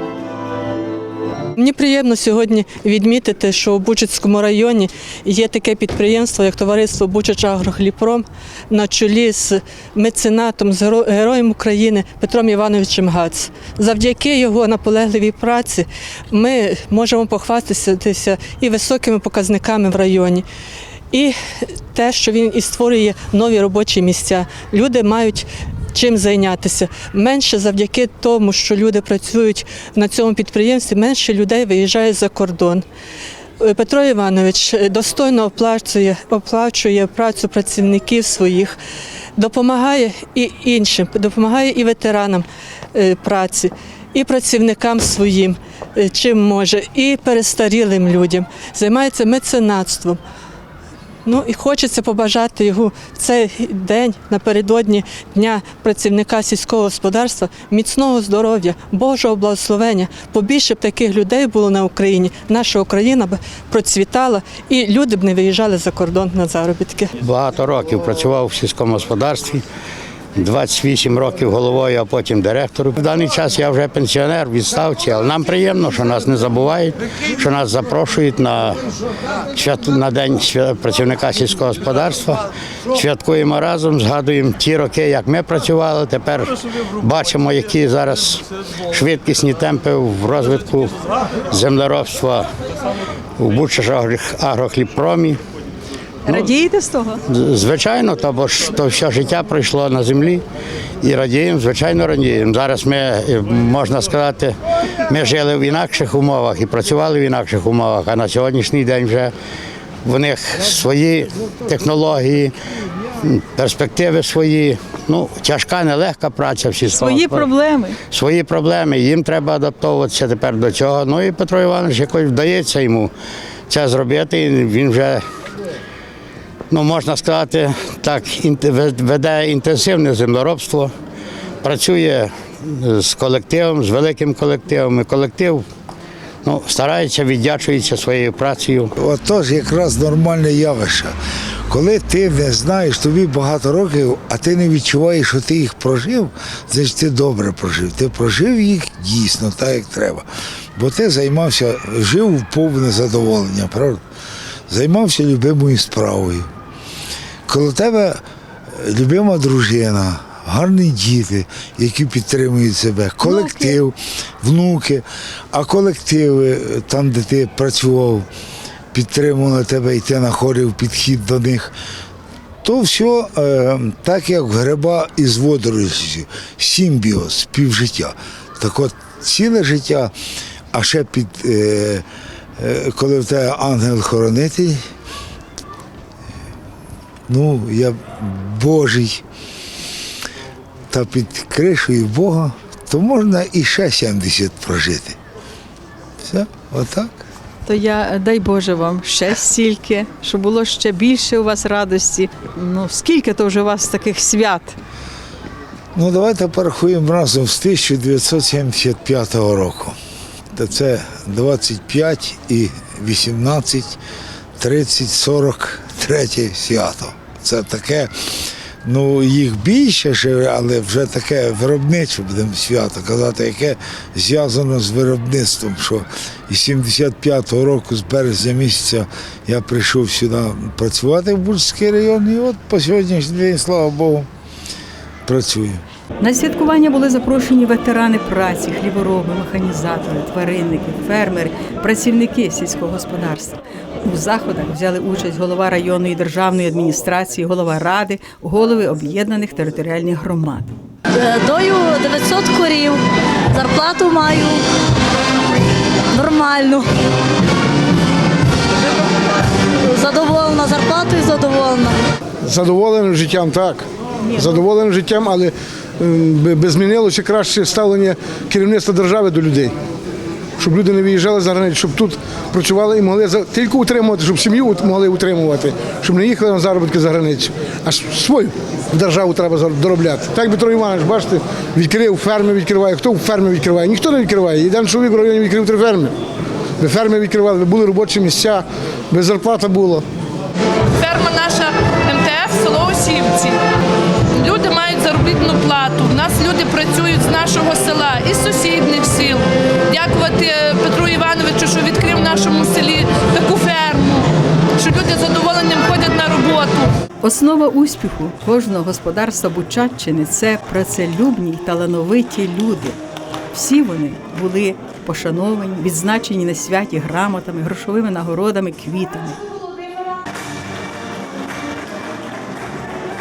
Мені приємно сьогодні відмітити, що у Бучицькому районі є таке підприємство, як товариство Бучач Агрохліпром на чолі з меценатом, з героєм України Петром Івановичем Гац. Завдяки його наполегливій праці ми можемо похвастатися і високими показниками в районі. І те, що він і створює нові робочі місця. Люди мають чим зайнятися. Менше завдяки тому, що люди працюють на цьому підприємстві, менше людей виїжджає за кордон. Е, Петро Іванович е, достойно оплачує, оплачує працю працівників своїх, допомагає і іншим, допомагає і ветеранам е, праці, і працівникам своїм, чим може, і перестарілим людям, займається меценатством. Ну і хочеться побажати його в цей день напередодні Дня працівника сільського господарства міцного здоров'я, Божого благословення. Побільше б таких людей було на Україні. Наша Україна б процвітала і люди б не виїжджали за кордон на заробітки. Багато років працював в сільському господарстві, 28 років головою, а потім директором. В даний час я вже пенсіонер в відставці, але нам приємно, що нас не забувають, що нас запрошують на, на день працівника сільського господарства. Святкуємо разом, згадуємо ті роки, як ми працювали. Тепер бачимо, які зараз швидкісні темпи в розвитку землеробства у Бучаш агрохліппромі. Радієте з того? Звичайно, то, бо ж то все життя пройшло на землі і радіємо, звичайно, радіємо. Зараз ми, е, можна сказати, ми жили в інакших умовах і працювали в інакших умовах, а на сьогоднішній день вже в них свої технології, перспективи свої. Ну, тяжка, нелегка праця всі Свої проблеми. свої проблеми, їм треба адаптовуватися тепер до цього. Ну і Петро Іванович якось вдається йому це зробити. Він вже, ну можна сказати, так, веде інтенсивне землеробство, працює з колективом, з великим колективом. І колектив ну, старається, віддячується своєю працею. Отож, якраз нормальне явище. Коли ти не знаєш, тобі багато років, а ти не відчуваєш, що ти їх прожив, значить ти добре прожив. Ти прожив їх дійсно так, як треба. Бо ти займався, жив в повне задоволення, правда? Займався любимою справою. Коло тебе любима дружина, гарні діти, які підтримують себе, колектив, внуки, а колективи, там, де ти працював, підтримували тебе і ти знаходив підхід до них. То все е, так, як гриба із водоростю, симбіоз, співжиття. Так от ціле життя, а ще під, е, е, коли в тебе ангел-хоронитель, ну, я Божий та під кришею Бога, то можна і ще 70 прожити. Все, отак. То я дай Боже вам ще стільки, щоб було ще більше у вас радості. Ну скільки то вже у вас таких свят? Ну, давайте порахуємо разом з 1975 року. То це 25 і 18, 30, 43 свято. Це таке, ну їх більше, але вже таке виробниче будемо свято казати, яке зв'язано з виробництвом. Що із 75-го року, з березня місяця, я прийшов сюди працювати в Бурський район, і от по сьогоднішній день, слава Богу, працюю. На святкування були запрошені ветерани праці, хлібороби, механізатори, тваринники, фермери, працівники сільського господарства. У заходах взяли участь голова районної державної адміністрації, голова ради, голови об'єднаних територіальних громад. Е, Дою 900 корів, зарплату маю нормальну. Задоволена зарплатою, задоволена. Задоволений життям, так. Задоволений життям, але би змінилося краще ставлення керівництва держави до людей. Щоб люди не виїжджали за границю, щоб тут працювали і могли тільки утримувати, щоб сім'ю могли утримувати, щоб не їхали на заробітки за границю. А свою державу треба доробляти. Так Петро Іванович, бачите, відкрив, ферми відкриває. Хто ферми відкриває? Ніхто не відкриває. Один чоловік в районі відкрив три ферми. Ви ферми відкривали, ви були робочі місця, без зарплата була. Ферма наша Люди мають заробітну плату. У нас люди працюють з нашого села і з сусідних сіл. Дякувати е, Петру Івановичу, що відкрив в нашому селі таку ферму, що люди з задоволенням ходять на роботу. Основа успіху кожного господарства Бучаччини це працелюбні й талановиті люди. Всі вони були пошановані, відзначені на святі грамотами, грошовими нагородами, квітами.